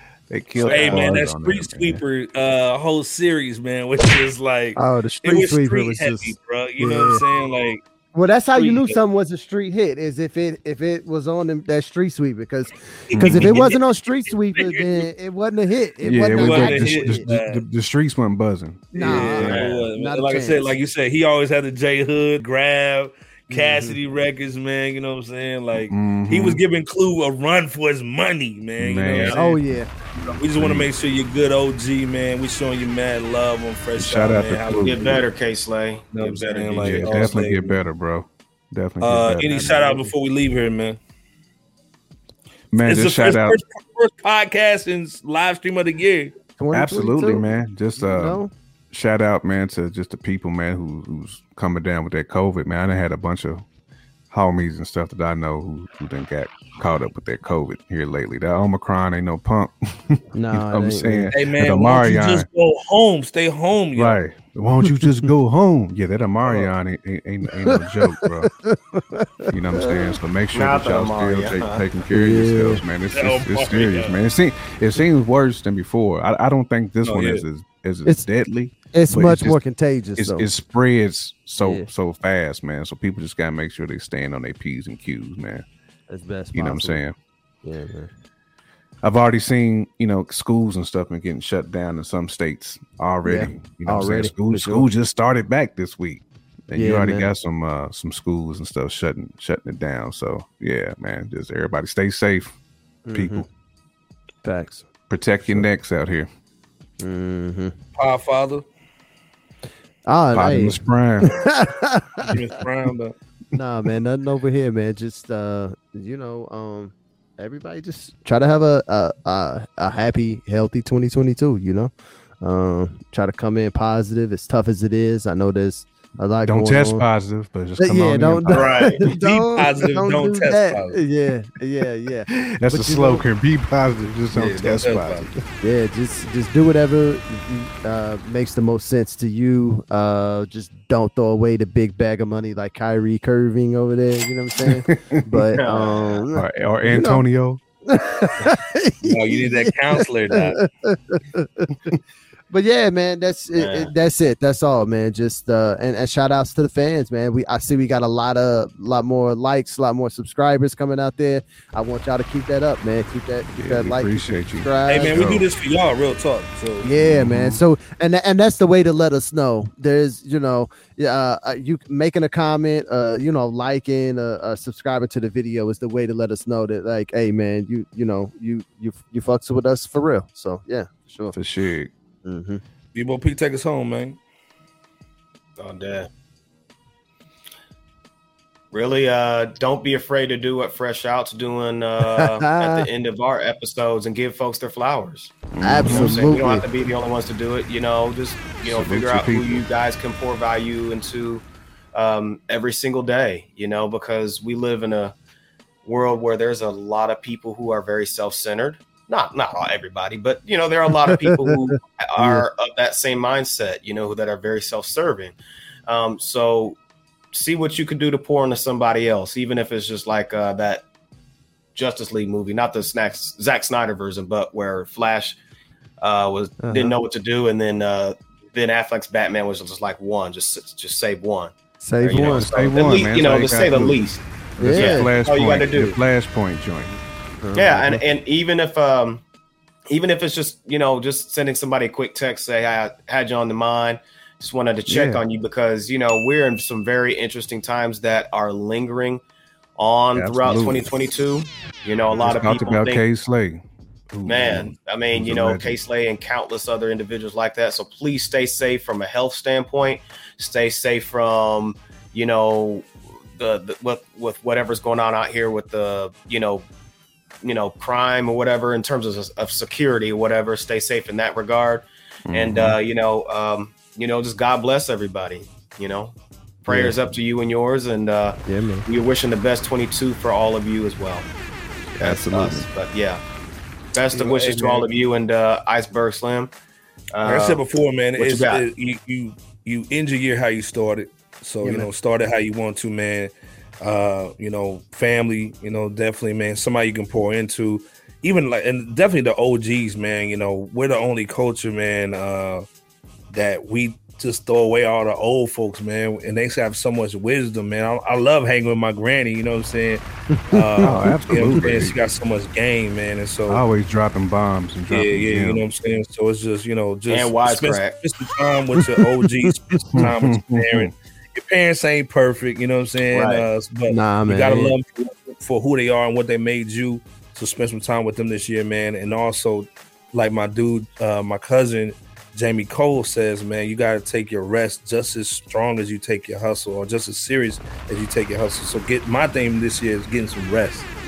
They killed. Hey the man, that bars on Street there, man. Sweeper uh, whole series, man, which is like Oh, the it street was sweeper street was heavy, just. bro. You know what I'm saying? Like Well, that's how you street knew hit. something was a street hit is if it if it was on them, that street sweep because because if it wasn't on street sweeper then it wasn't a hit. It yeah, it wasn't, was a wasn't like wasn't the, hit, the, man. the, the streets weren't buzzing. Nah, it was, man. not a like I said, chance. like you said, he always had the J Hood grab Cassidy records, man. You know what I'm saying? Like Mm-hmm. he was giving Clue a run for his money, man. You Man. know what I'm Oh saying? yeah, We just want to make sure you're good, OG, man. We showing you mad love on Fresh Shout Out, out man. to How Clue. we Get better, K Slay. know what I'm Get better. saying? DJ. Yeah, Like, all definitely slaves. get better, bro. Definitely. get Uh, better. any shout out before we leave here, man? man? it's the Just shout first, out. first, first podcast and live stream of the year. 2022? Absolutely, man. Just You uh, know? shout out, man, to just the people, man, who who's coming down with that COVID, man. I done had a bunch of homies and stuff that I know who who done got caught up with that COVID here lately. That Omicron ain't no pump. Nah, you know what it I'm ain't, saying? Hey That man, why don't you Omarion. just go home? Stay home, yo. Right. Why don't you just go home? Yeah, that Amarion ain't, ain't, ain't, ain't no joke, bro. You know what I'm saying? So make sure Not that y'all the still Omarion. take, taking care of Yeah. yourselves, man. It's, it's, Omarion. it's serious, man. It, seem, it seems worse than before. I, I don't think this Oh, one yeah. is as, is as It's- deadly. It's But much it's more just- contagious. It's, though. it spreads so Yeah. so fast, man. So people just gotta make sure they stand on their p's and q's, man. as best. You know what I'm possible. saying? Yeah, man. I've already seen, you know, schools and stuff and getting shut down in some states already. you know, what I'm saying? already, school for sure. school just started back this week, and you Yeah, already man. got some uh, some schools and stuff shutting shutting it down. So yeah, man, just everybody stay safe, Mm-hmm. people. Facts. Mm-hmm. Protect your necks out here. Podfather, Oh, hey, Optimus Prime. Miss Brown, though. nah, man, nothing over here, man. Just uh, you know, um, everybody just try to have a a a, a happy, healthy 2022. You know, um, try to come in positive. As tough as it is, I know there's a lot. don't going test on. positive, but just Yeah, come on in. don't- Right. don't, positive, don't, don't do test that. positive. Yeah, yeah, yeah, That's but a you slogan. Be positive. Just don't Yeah, don't test test positive. yeah. Just, just do whatever uh, makes the most sense to you. Uh, just don't throw away the big bag of money like Kyrie Curving over there. You know what I'm saying? but um, Or, or Antonio. No, you need that counselor. Doc. but yeah, man, that's it, Yeah. it- that's it. That's all, man. Just uh, and, and shout outs to the fans, man. We I see we got a lot of lot more likes, a lot more subscribers coming out there. I want y'all to keep that up, man. Keep that keep Yeah, that we like, keep appreciate you. that subscribe. Hey man, we do Yo. this for y'all, real talk. So Yeah, man. So and tha- and that's the way to let us know. There's you know, uh, uh, you making a comment, uh, you know, liking, uh, uh, subscribing to the video is the way to let us know that like, hey, man, you you know, you you you fucks with us for real. So yeah, for sure. For sure. Mm-hmm. Debo P, take us home, man. Oh, damn. Really, uh, don't be afraid to do what Fresh Out's doing uh, at the end of our episodes and give folks their flowers. You know what I'm saying? We Absolutely. don't have to be the only ones to do it. You know, just you know, Salute figure your out who people. you guys can pour value into um, every single day. You know, because we live in a world where there's a lot of people who are very self-centered. Not not all- everybody, but you know, there are a lot of people who are of that same mindset. You know, that are very self-serving. Um, so see what you can do to pour into somebody else, even if it's just like uh, that Justice League movie, not the snacks, Zack Snyder version, but where Flash uh, was Uh-huh. didn't know what to do, and then uh, Ben Affleck's Batman was just like one, just just save one, Save you know, one, so save at one, least- man. you That's all know, you to gotta say the do. least. That's Yeah. the flashpoint. All you gotta do. The flashpoint joint. Yeah, and and even if um, even if it's just you know just sending somebody a quick text, say I had you on the mind, just wanted to check Yeah. on you because you know we're in some very interesting times that are lingering on throughout Absolutely. 2022. You know, a lot Just of talked people about think K Slay. Ooh, Man, I mean, Who's you a know, legend. Case Slay and countless other individuals like that. So please stay safe from a health standpoint. Stay safe from, you know, the, the with with whatever's going on out here with the, you know, you know crime or whatever in terms of, of security or whatever stay safe in that regard and Mm-hmm. uh you know um you know just god bless everybody you know prayers up to you and yours and uh Yeah, man. we're wishing the best 22 for all of you as well That's Absolutely. us. but yeah best of Well, wishes hey, to all man. of you and uh iceberg slim uh, Like I said before, man, what you it's, got? it- you, you you end your year how you started. So you know, start it how you want to, man. Uh, you know, family, you know, definitely, man, somebody you can pour into. Even like and definitely the OGs, man. You know, we're the only culture, man, uh, that we just throw away all the old folks, man, and they have so much wisdom, man. I, I love hanging with my granny, you know what I'm saying? Uh, Oh, you know what I'm absolutely. saying? She got so much game, man, and so Always dropping bombs and yeah, dropping. yeah, you know gems. what I'm saying. So it's just you know just And wisecrack. spend, spend some time with your OGs, spend some time with your parents. Your parents ain't perfect, you know what I'm saying. Right. Uh, but Nah, you man. gotta love them for- for who they are and what they made you. So spend some time with them this year, man. And also, like my dude, uh, my cousin Jamie Cole says, man, you gotta take your rest just as strong as you take your hustle, or just as serious as you take your hustle. So get my thing this year is getting some rest.